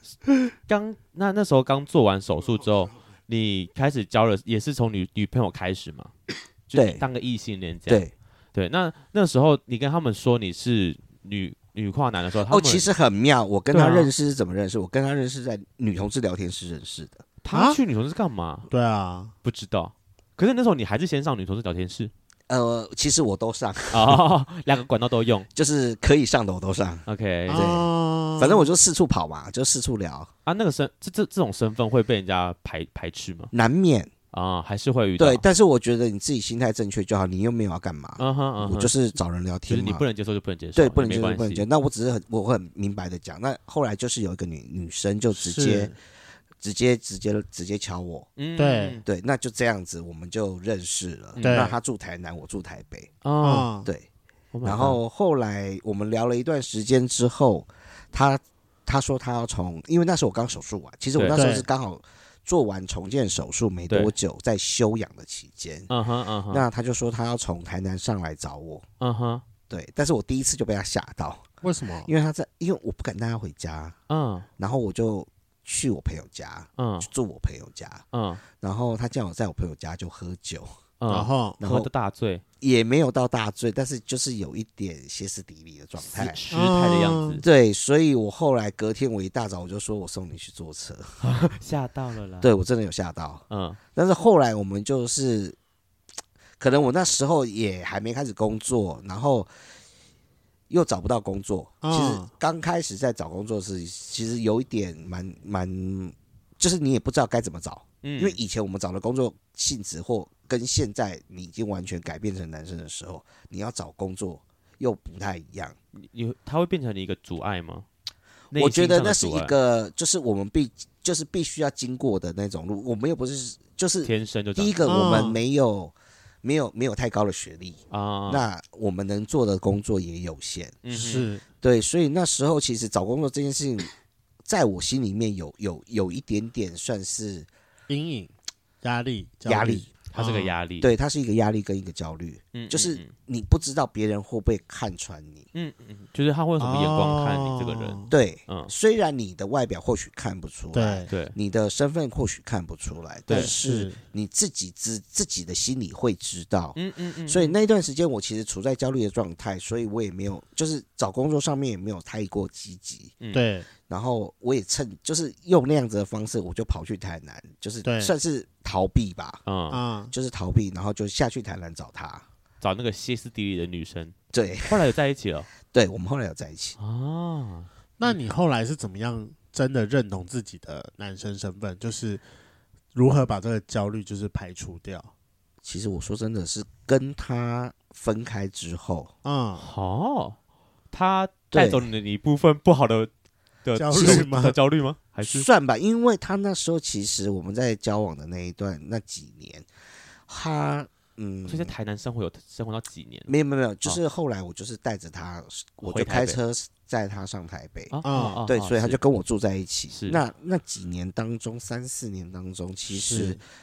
刚那那时候刚做完手术之后，你开始交了，也是从女女朋友开始 嘛？就对你当个异性恋这样。对，对那那时候你跟他们说你是女女跨男的时候，他哦，们其实很妙，我跟对她啊认识是怎么认识？我跟她认识在女同志聊天室认识的，啊他去女同志干嘛？对啊，不知道。可是那时候你还是先上女同志聊天室 呃，其实我都上，哦，两个管道都用。就是可以上的我都上。 OK 对啊反正我就四处跑嘛，就四处聊，啊，那个身这这这种身份会被人家排排斥吗？难免啊，还是会遇到。对。但是我觉得你自己心态正确就好，你又没有要干嘛，嗯哼嗯我哼，就是是找人聊就天是嘛。你不能接受就不能接受，对，也不能没接受，关不能系接受。那我只是很，我会很明白的讲。那后来就是有一个女女生就直接是直接直接直接敲我，嗯对对，那就这样子我们就认识了。对那她住台南，我住台北，哦，啊，对。 Oh my 嗯然 God 后后来我们聊了一段时间之后，他他说他要从，因为那时候我刚手术完，其实我对那时候对是刚好做完重建手术没对多久，在休养的期间，嗯哼嗯哼，那他就说他要从台南上来找我。嗯哼对，但是我第一次就被他吓到，哦为什么？因为他在，因为我不敢带他回家，嗯然后我就去我朋友家，嗯去住我朋友家，嗯然后他叫我在我朋友家就喝酒，嗯，然后然喝后的大醉，也没有到大醉，但是就是有一点歇斯底里的状失 态，失态的样子，对，所以我后来隔天我一大早我就说我送你去坐车，嗯吓到了啦。，嗯对我真的有吓到。嗯但是后来我们就是，可能我那时候也还没开始工作，然后又找不到工作。其实嗯刚开始在找工作是，其实有一点蛮蛮，就是你也不知道该怎么找，嗯，因为以前我们找的工作性质或跟现在你已经完全改变成男生的时候，你要找工作又不太一样。你你它会变成你一个阻碍吗？内我心觉得上的那是阻一碍个，就是我们必就是必须要经过的那种路。我们又不是，就是天生就第一长个，我们嗯没有、没有没有太高的学历，啊，那我们能做的工作也有限。嗯哼是对，所以那时候其实找工作这件事情，在我心里面有有有一点点算是阴影、压力、焦压虑力，，它是个压力，哦对，它是一个压力跟一个焦虑，嗯，嗯就是嗯你不知道别人会不会看穿你。就是他会用什么眼光看你这个人，哦？对，嗯，虽然你的外表或许看不出来，对对，你的身份或许看不出来，对但是。你自己知自己的心里会知道。嗯嗯嗯，所以那段时间我其实处在焦虑的状态，所以我也没有就是找工作上面也没有太过积极。嗯对然后我也趁就是用那样子的方式，我就跑去台南，就是对算是逃避吧，嗯，啊，就是逃避，然后就下去台南找他。找那个歇斯底里的女生，对，后来有在一起了对我们后来有在一起。啊，嗯那你后来是怎么样真的认同自己的男生身份？就是如何把这个焦虑就是排除掉？其实我说真的是跟他分开之后，嗯，哦，他带走你的一部分不好的的焦东虑吗的焦虑吗？还是算吧，因为他那时候其实我们在交往的那一段那几年，他嗯所以，在台哦南生活有生活到几年没有没有没有，就是后来我就是带着他，我回就台开北车载他上台北，啊？啊啊对，所以他就跟我住在一是起。那那几年当中，三四年当中，其实是